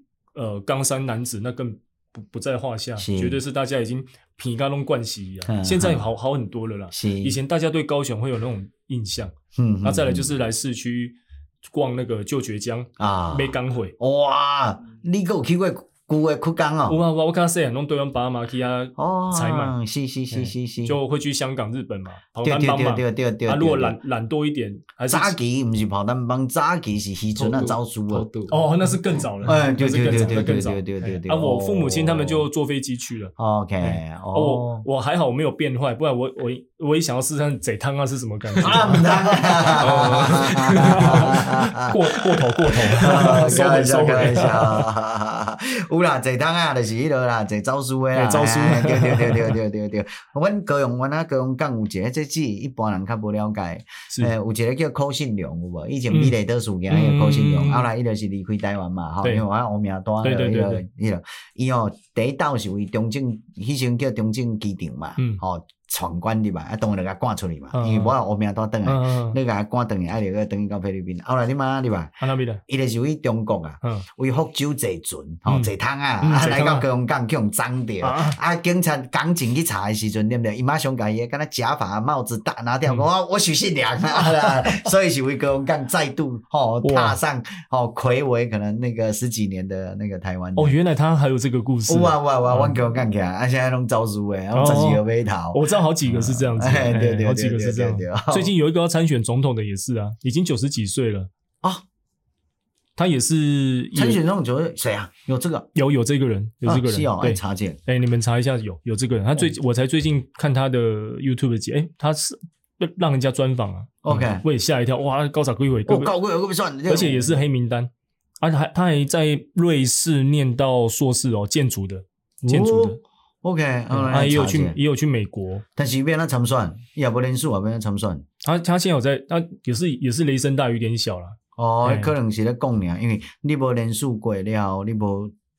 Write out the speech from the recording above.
呃冈山男子，那更不不在话下，是绝对是大家已经皮嘎弄惯习啊。嗯现在好好很多了啦。是以前大家对高雄会有那种印象，嗯，嗯那再来就是来市区逛那个旧爵江嗯啊，被港毁，哇，你还有去过旧的苦工我哦。嘛我刚说拢对阮爸妈去啊，哦，才买是是是是是，就会去香港、日本嘛，跑对单对帮嘛。对对对对。啊，如果对懒懒多一点，还是早期毋是跑单帮，早期是渔船啊、招租啊偷。渡哦，那是更早了，嗯，对那是对对更早，那对更对早对。对对对。啊，我父母亲他们就哦坐飞机去了。 OK 哎啊我 哦，我还好，我没有变坏，不然我我一我一想要试探贼汤啊是什么感觉，啊，唔 当。过过头过 头，哦开收回玩收笑，开回玩。笑，有啦，坐当啊，就是迄落啦，坐招书诶啦，嘿走私哎对对对对对对对。阮高雄，阮啊高雄港有一个，这只一般人较无了解，是呃诶，有一个叫寇信良有无？以前嗯米雷德事件迄个寇信良，后来伊就是离开台湾嘛，吼，因对为我黑名单对对迄对落对迄落，伊哦第一道是为中正，迄时阵叫中正机场嘛嗯，吼，闯关入来，啊，当然甲赶出去嘛，嗯因为我黑名单转来，嗯，嗯嗯你甲赶转去，啊，就等去到菲律宾，后来你妈入来。啊那边的，伊就是为中国啊，嗯，为福州坐船，吼、嗯坐桶啊，嗯啊坐桶来啊到高雄港去互脏着，啊啊警察港警去查的时阵，对不对？伊马上甲伊个敢若假发帽子戴拿掉，嗯讲、啊我许信良啊 啦，所以是为高雄港再度吼、哇踏上吼魁违可能那个十几年的那个台湾。哦，原来他还有这个故事有，啊有啊有啊，嗯阮高雄港起来，啊现在拢招租诶，哦拢十几个码头。我知道好几个是这样子，哎 对对哎好几个是这样对对对对。 最近有一个要参选总统的也是啊，已经九十几岁了啊，他也是陈雪松觉得谁啊？有这个有有这个人，有这个啊、是人哦，，哎对，查见哎、你们查一下有有这个人，他哦最、我才最近看他的 YouTube 节，哎、他是让人家专访啊 OK 嗯我也吓一跳，哇，高涨归回，哦，高贵有个不算，而且也是黑名单，而且还他还在瑞士念到硕士哦，建筑的，建筑的，哦 OK，嗯，他来也有查去见也有去美国，但是要安怎参选，伊也无人数，也要安怎参选。他他现在有在，他也是也是雷声大雨点小啦，哦，嘿可能是咧讲尔，因为你无人数过了，你无